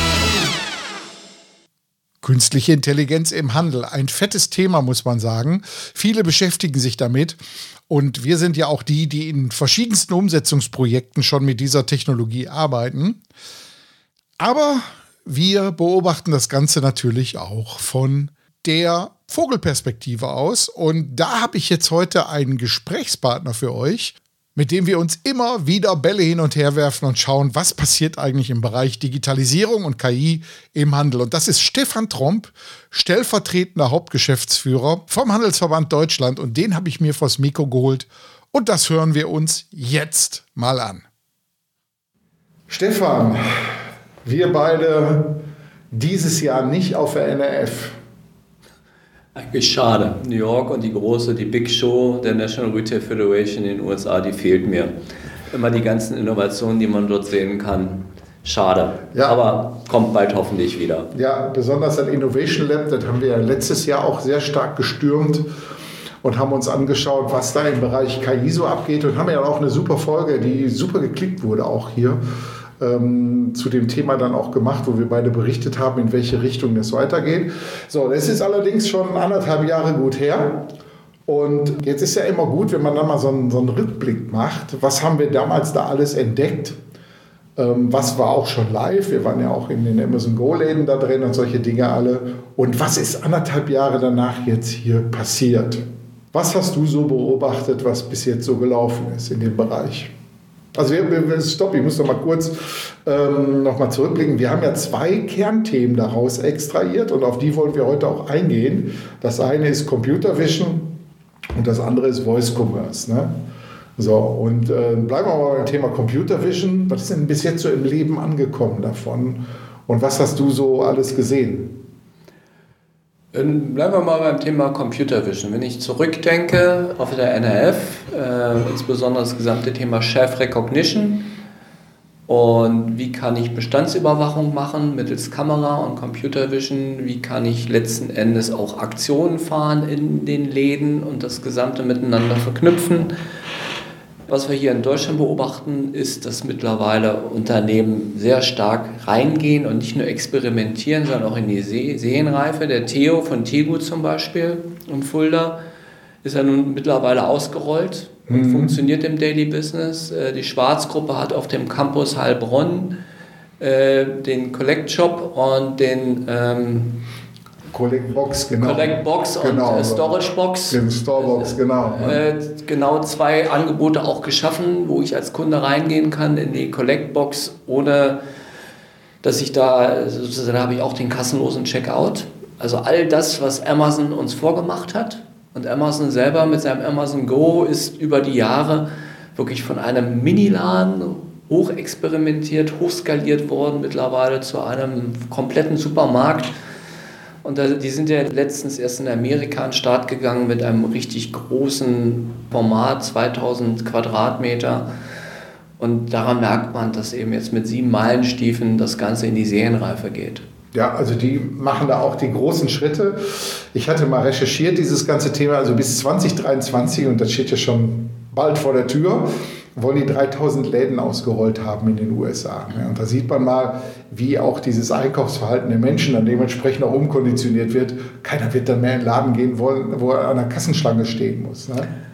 Künstliche Intelligenz im Handel. Ein fettes Thema, muss man sagen. Viele beschäftigen sich damit. Und wir sind ja auch die, die in verschiedensten Umsetzungsprojekten schon mit dieser Technologie arbeiten. Aber wir beobachten das Ganze natürlich auch von der Vogelperspektive aus. Und da habe ich jetzt heute einen Gesprächspartner für euch mit dem wir uns immer wieder Bälle hin und her werfen und schauen, was passiert eigentlich im Bereich Digitalisierung und KI im Handel. Und das ist Stefan Tromp, stellvertretender Hauptgeschäftsführer vom Handelsverband Deutschland. Und den habe ich mir vors Mikro geholt. Und das hören wir uns jetzt mal an. Stefan, wir beide dieses Jahr nicht auf der NRF. Eigentlich schade. New York und die große, die Big Show der National Retail Federation in den USA, die fehlt mir. Immer die ganzen Innovationen, die man dort sehen kann. Schade. Ja. Aber kommt bald hoffentlich wieder. Ja, besonders das Innovation Lab, das haben wir letztes Jahr auch sehr stark gestürmt und haben uns angeschaut, was da im Bereich KI so abgeht und haben ja auch eine super Folge, die super geklickt wurde, auch hier ähm, zu dem Thema dann auch gemacht, wo wir beide berichtet haben, in welche Richtung es weitergeht. So, das ist allerdings schon anderthalb Jahre gut her. Und jetzt ist ja immer gut, wenn man dann mal so einen, so einen Rückblick macht. Was haben wir damals da alles entdeckt? Ähm, was war auch schon live? Wir waren ja auch in den Amazon Go-Läden da drin und solche Dinge alle. Und was ist anderthalb Jahre danach jetzt hier passiert? Was hast du so beobachtet, was bis jetzt so gelaufen ist in dem Bereich? Also wir, wir, stopp, ich muss noch mal kurz ähm, noch mal zurückblicken. Wir haben ja zwei Kernthemen daraus extrahiert und auf die wollen wir heute auch eingehen. Das eine ist Computer Vision und das andere ist Voice Commerce. Ne? So, und äh, bleiben wir mal beim Thema Computer Vision. Was ist denn bis jetzt so im Leben angekommen davon? Und was hast du so alles gesehen? Bleiben wir mal beim Thema Computer Vision. Wenn ich zurückdenke auf der NRF, äh, insbesondere das gesamte Thema Chef Recognition und wie kann ich Bestandsüberwachung machen mittels Kamera und Computer Vision, wie kann ich letzten Endes auch Aktionen fahren in den Läden und das Gesamte miteinander verknüpfen was wir hier in Deutschland beobachten, ist, dass mittlerweile Unternehmen sehr stark reingehen und nicht nur experimentieren, sondern auch in die Seenreife. Der Theo von Tegu zum Beispiel in Fulda ist ja nun mittlerweile ausgerollt und mhm. funktioniert im Daily Business. Äh, die Schwarzgruppe hat auf dem Campus Heilbronn äh, den Collect Shop und den ähm, Collect Box, genau. Collect Box genau. und äh, Storage Box. Den Storebox, genau. Äh, genau zwei Angebote auch geschaffen, wo ich als Kunde reingehen kann in die Collect Box, ohne dass ich da, sozusagen da habe ich auch den kassenlosen Checkout. Also all das, was Amazon uns vorgemacht hat. Und Amazon selber mit seinem Amazon Go ist über die Jahre wirklich von einem Miniladen hoch experimentiert, hochskaliert worden, mittlerweile zu einem kompletten Supermarkt und die sind ja letztens erst in Amerika an den Start gegangen mit einem richtig großen Format, 2000 Quadratmeter. Und daran merkt man, dass eben jetzt mit sieben Meilenstiefeln das Ganze in die Serienreife geht. Ja, also die machen da auch die großen Schritte. Ich hatte mal recherchiert, dieses ganze Thema, also bis 2023, und das steht ja schon bald vor der Tür, wollen die 3000 Läden ausgerollt haben in den USA. und da sieht man mal, wie auch dieses Einkaufsverhalten der Menschen dann dementsprechend auch umkonditioniert wird. Keiner wird dann mehr in den Laden gehen wollen, wo er an der Kassenschlange stehen muss. Ne?